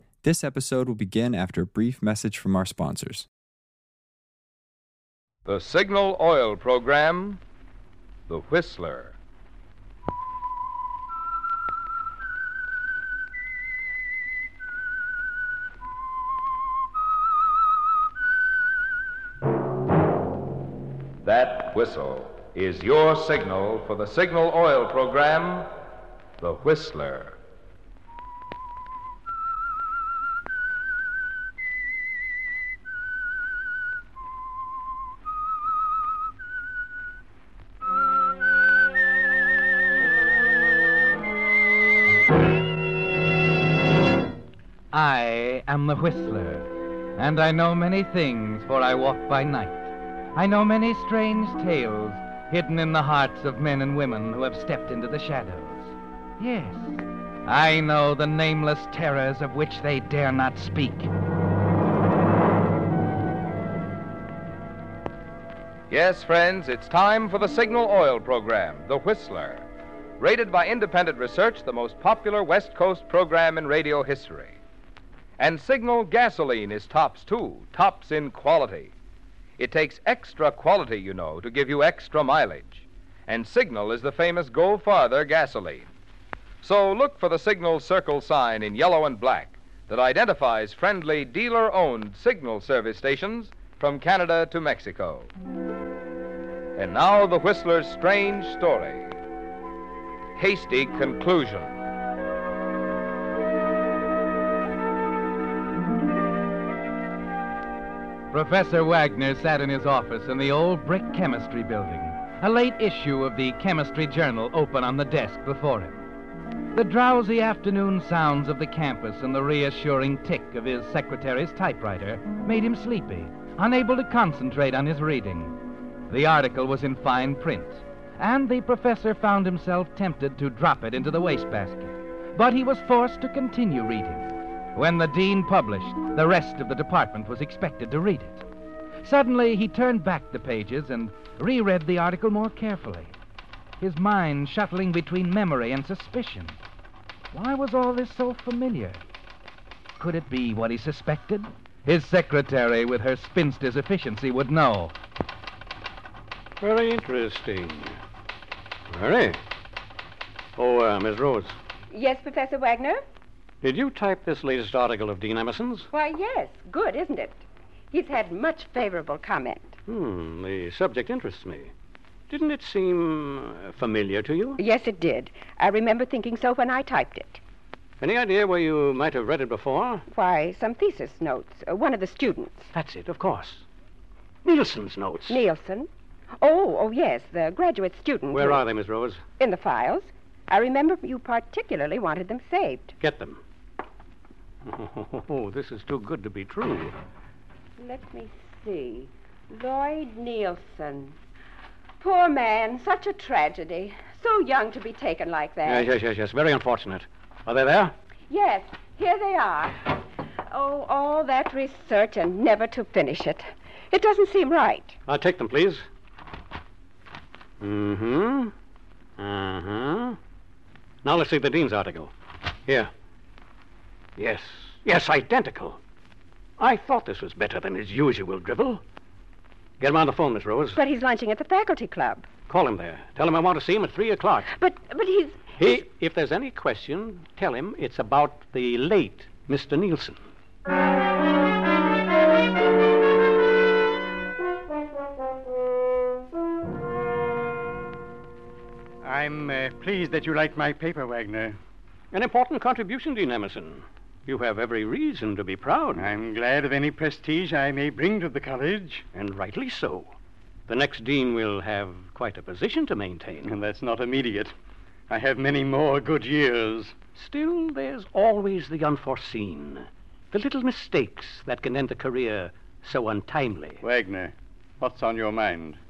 This episode will begin after a brief message from our sponsors. The Signal Oil Program, The Whistler. That whistle is your signal for the Signal Oil Program, The Whistler. I am the Whistler, and I know many things, for I walk by night. I know many strange tales hidden in the hearts of men and women who have stepped into the shadows. Yes, I know the nameless terrors of which they dare not speak. Yes, friends, it's time for the Signal Oil Program, The Whistler. Rated by independent research, the most popular West Coast program in radio history. And Signal gasoline is tops, too, tops in quality. It takes extra quality, you know, to give you extra mileage. And Signal is the famous Go Farther gasoline. So look for the Signal Circle sign in yellow and black that identifies friendly dealer owned Signal service stations from Canada to Mexico. And now the Whistler's strange story. Hasty conclusion. Professor Wagner sat in his office in the old brick chemistry building, a late issue of the Chemistry Journal open on the desk before him. The drowsy afternoon sounds of the campus and the reassuring tick of his secretary's typewriter made him sleepy, unable to concentrate on his reading. The article was in fine print, and the professor found himself tempted to drop it into the wastebasket. But he was forced to continue reading. When the dean published, the rest of the department was expected to read it. Suddenly, he turned back the pages and reread the article more carefully, his mind shuttling between memory and suspicion. Why was all this so familiar? Could it be what he suspected? His secretary, with her spinster's efficiency, would know. Very interesting. Very. Oh, uh, Miss Rose, Yes, Professor Wagner? did you type this latest article of Dean Emerson's? Why, yes. Good, isn't it? He's had much favorable comment. Hmm, the subject interests me. Didn't it seem uh, familiar to you? Yes, it did. I remember thinking so when I typed it. Any idea where you might have read it before? Why, some thesis notes. Uh, one of the students. That's it, of course. Nielsen's notes. Nielsen. Oh, oh, yes, the graduate student. Where who- are they, Miss Rose? In the files. I remember you particularly wanted them saved. Get them. Oh, this is too good to be true. Let me see. Lloyd Nielsen. Poor man, such a tragedy. So young to be taken like that. Yes, yes, yes, yes. Very unfortunate. Are they there? Yes, here they are. Oh, all that research and never to finish it. It doesn't seem right. I'll take them, please. Mm-hmm. Uh-huh. Now let's see the Dean's article. Here. Yes. Yes, identical. I thought this was better than his usual drivel. Get him on the phone, Miss Rose. But he's lunching at the faculty club. Call him there. Tell him I want to see him at three o'clock. But but he's He, if there's any question, tell him it's about the late Mr. Nielsen. I'm uh, pleased that you like my paper, Wagner. An important contribution, Dean Emerson. You have every reason to be proud. I'm glad of any prestige I may bring to the college. And rightly so. The next dean will have quite a position to maintain. And that's not immediate. I have many more good years. Still, there's always the unforeseen. The little mistakes that can end a career so untimely. Wagner, what's on your mind?